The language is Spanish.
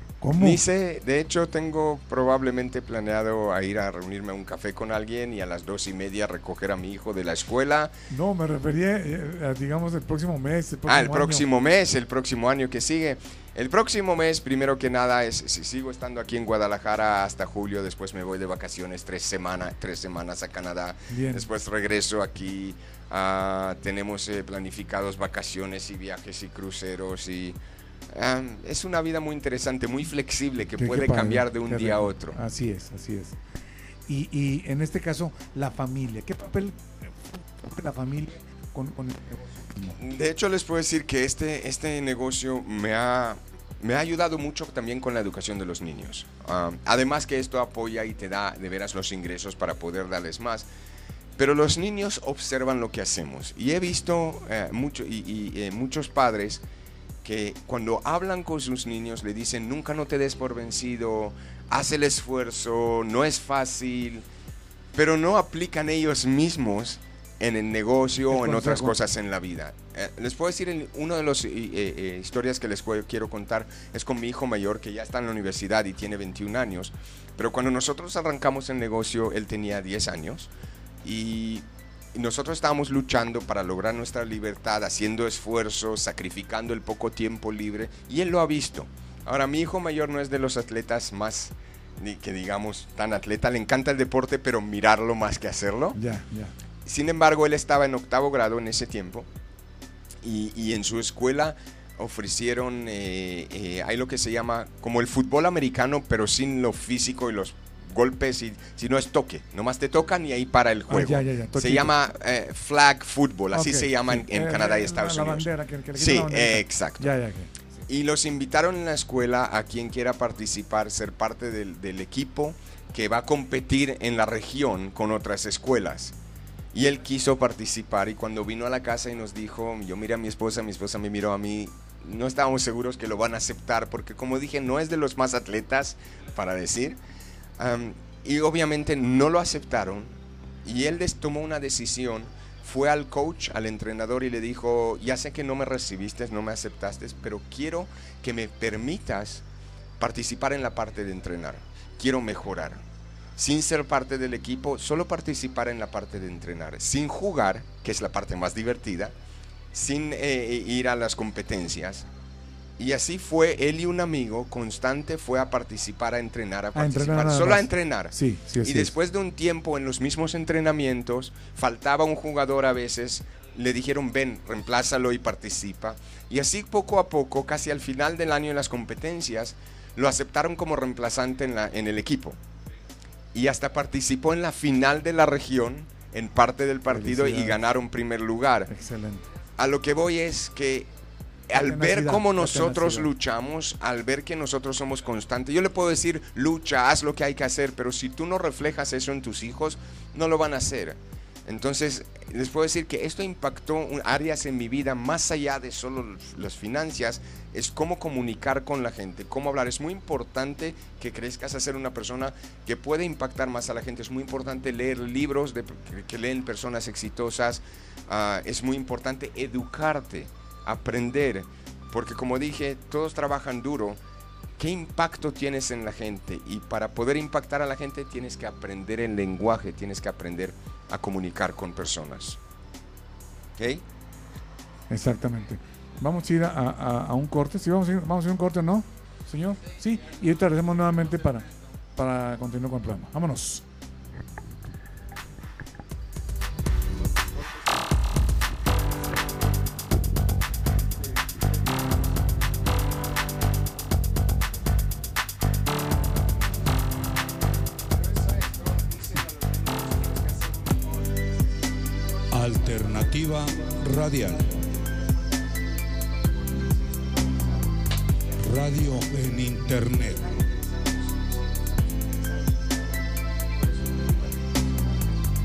¿Cómo? Sé, de hecho tengo probablemente planeado a ir a reunirme a un café con alguien y a las dos y media recoger a mi hijo de la escuela. No, me refería, eh, a, digamos, el próximo mes. El próximo ah, el año. próximo mes, el próximo año que sigue. El próximo mes, primero que nada, es si sigo estando aquí en Guadalajara hasta julio, después me voy de vacaciones tres, semana, tres semanas a Canadá, Bien. después regreso aquí. ah, tenemos eh, planificados vacaciones y viajes y cruceros y ah, es una vida muy interesante, muy flexible que puede cambiar de un día a otro. Así es, así es. Y, y en este caso, la familia. ¿Qué papel la familia con, con el negocio? De hecho, les puedo decir que este, este negocio me ha, me ha ayudado mucho también con la educación de los niños. Ah, además que esto apoya y te da de veras los ingresos para poder darles más. Pero los niños observan lo que hacemos. Y he visto eh, mucho, y, y, eh, muchos padres que cuando hablan con sus niños le dicen, nunca no te des por vencido, haz el esfuerzo, no es fácil, pero no aplican ellos mismos en el negocio o en otras cosas en la vida. Eh, les puedo decir, una de las historias que les quiero contar es con mi hijo mayor, que ya está en la universidad y tiene 21 años, pero cuando nosotros arrancamos el negocio, él tenía 10 años y nosotros estábamos luchando para lograr nuestra libertad, haciendo esfuerzos, sacrificando el poco tiempo libre, y él lo ha visto. Ahora, mi hijo mayor no es de los atletas más, ni que digamos, tan atleta, le encanta el deporte, pero mirarlo más que hacerlo. Ya, ya. Sin embargo, él estaba en octavo grado en ese tiempo y, y en su escuela ofrecieron, eh, eh, hay lo que se llama como el fútbol americano, pero sin lo físico y los golpes, y, si no es toque, nomás te tocan y ahí para el juego. Ah, ya, ya, ya, se llama eh, flag football, así Ok, se llama en, en Eh, Canadá y eh, Estados la, Unidos. La bandera, que, que Sí, la exacto. Y los invitaron en la escuela a quien quiera participar, ser parte del, del equipo que va a competir en la región con otras escuelas. Y él quiso participar y cuando vino a la casa y nos dijo, yo miré a mi esposa, mi esposa me miró a mí, no estábamos seguros que lo van a aceptar porque como dije, no es de los más atletas para decir, Y obviamente no lo aceptaron y él tomó una decisión, fue al coach, al entrenador y le dijo, ya sé que no me recibiste, no me aceptaste, pero quiero que me permitas participar en la parte de entrenar. Quiero mejorar. Sin ser parte del equipo, solo participar en la parte de entrenar. Sin jugar, que es la parte más divertida, sin eh, ir a las competencias. Y así fue, él y un amigo constante fue a participar, a entrenar, a, A entrenar participar, nada solo a entrenar. Sí, sí, y es. después de un tiempo en los mismos entrenamientos, faltaba un jugador a veces, le dijeron, ven, reemplázalo y participa. Y así poco a poco, casi al final del año en las competencias, lo aceptaron como reemplazante en, la, en el equipo. Y hasta participó en la final de la región, en parte del partido, y ganaron primer lugar. Excelente. A lo que voy es que al ver cómo nosotros luchamos, al ver que nosotros somos constantes, yo le puedo decir, lucha, haz lo que hay que hacer, pero si tú no reflejas eso en tus hijos, no lo van a hacer. Entonces, les puedo decir que esto impactó áreas en mi vida más allá de solo las finanzas, es cómo comunicar con la gente, cómo hablar. Es muy importante que crezcas a ser una persona que puede impactar más a la gente. Es muy importante leer libros de, que, que leen personas exitosas. Ah, es muy importante educarte, aprender, porque como dije, todos trabajan duro. ¿Qué impacto tienes en la gente? Y para poder impactar a la gente tienes que aprender el lenguaje, tienes que aprender a comunicar con personas. ¿Ok? Exactamente. Vamos a ir a, a- un corte. Sí, vamos a ir, vamos a ir un corte, ¿no? Señor. Sí. Y ahorita regresamos nuevamente para, para continuar con el programa. Vámonos. Radial. Radio en Internet.